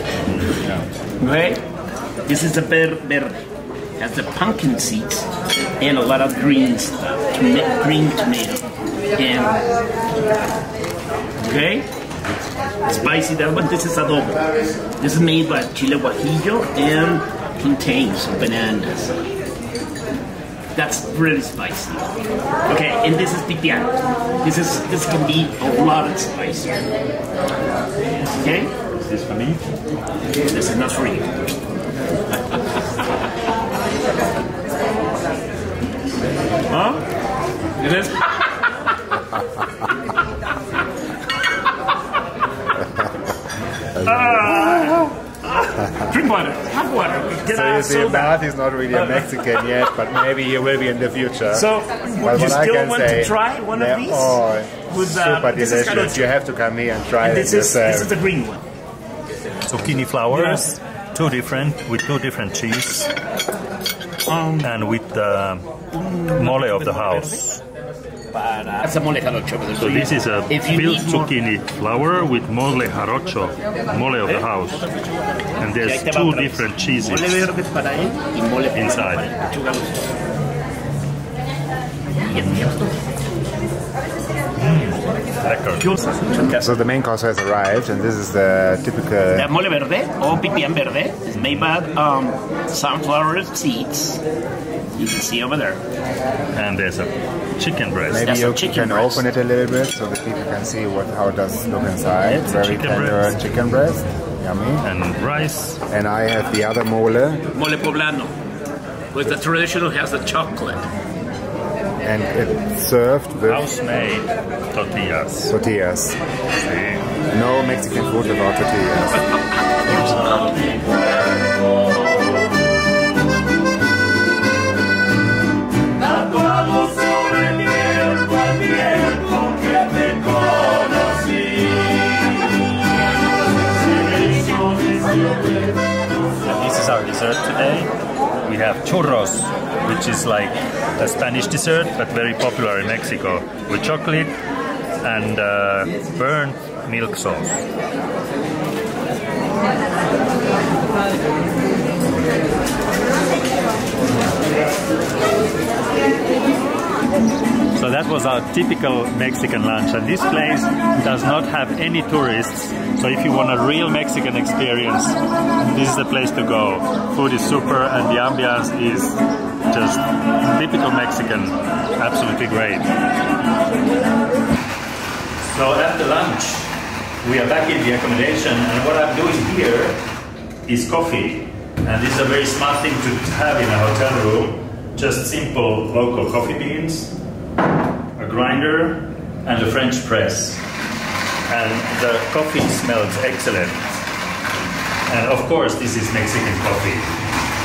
Okay? This is ver- verde. Has the pumpkin seeds and a lot of green stuff, green tomato. And okay? Spicy that one. This is adobo. This is made by chile guajillo and contains bananas. That's really spicy. Okay, and this is pipián. This is this can be a lot of spicy. Okay, Is this for me? this is not for you. huh? It is. Ah. Drink water. Have water. Get So out you see, soda. Matt is not really a Mexican yet, but maybe he will be in the future. So, But you what still can want say, to try one of these? all With, uh, super this is delicious. jarocho. You have to come here and try And this is yourself. this is the green one. Zucchini flowers, two different with two different cheese, Um, and with the mole of the house. That's a mole jarocho. So this is a If filled zucchini flower with mole jarocho, mole of the house, and there's two different cheeses. verde para él y mole poblano Inside. para él. Mucho gusto. Bien, bien. Lekker. So the main course has arrived, and this is the typical. The mole verde or pipián verde is made by um, sunflower seeds. You can see over there. And there's a chicken breast. Maybe That's a you chicken can breast. open it a little bit so that people can see what how it does look inside. It's a Very chicken tender breast. chicken breast, yummy. And rice. And I have the other mole, Mole poblano. With the traditional has the chocolate. And it's served with House-made tortillas. tortillas. No Mexican food without tortillas. This is our dessert today. We have churros, which is like a Spanish dessert, but very popular in Mexico, with chocolate and uh, burnt milk sauce. So that was our typical Mexican lunch. And this place does not have any tourists. So if you want a real Mexican experience, this is the place to go. Food is super and the ambiance is just typical Mexican. Absolutely great. So after lunch, we are back in the accommodation and what I'm doing here is coffee. And this is a very smart thing to have in a hotel room. Just simple local coffee beans, a grinder, and a French press. And the coffee smells excellent. And of course, this is Mexican coffee.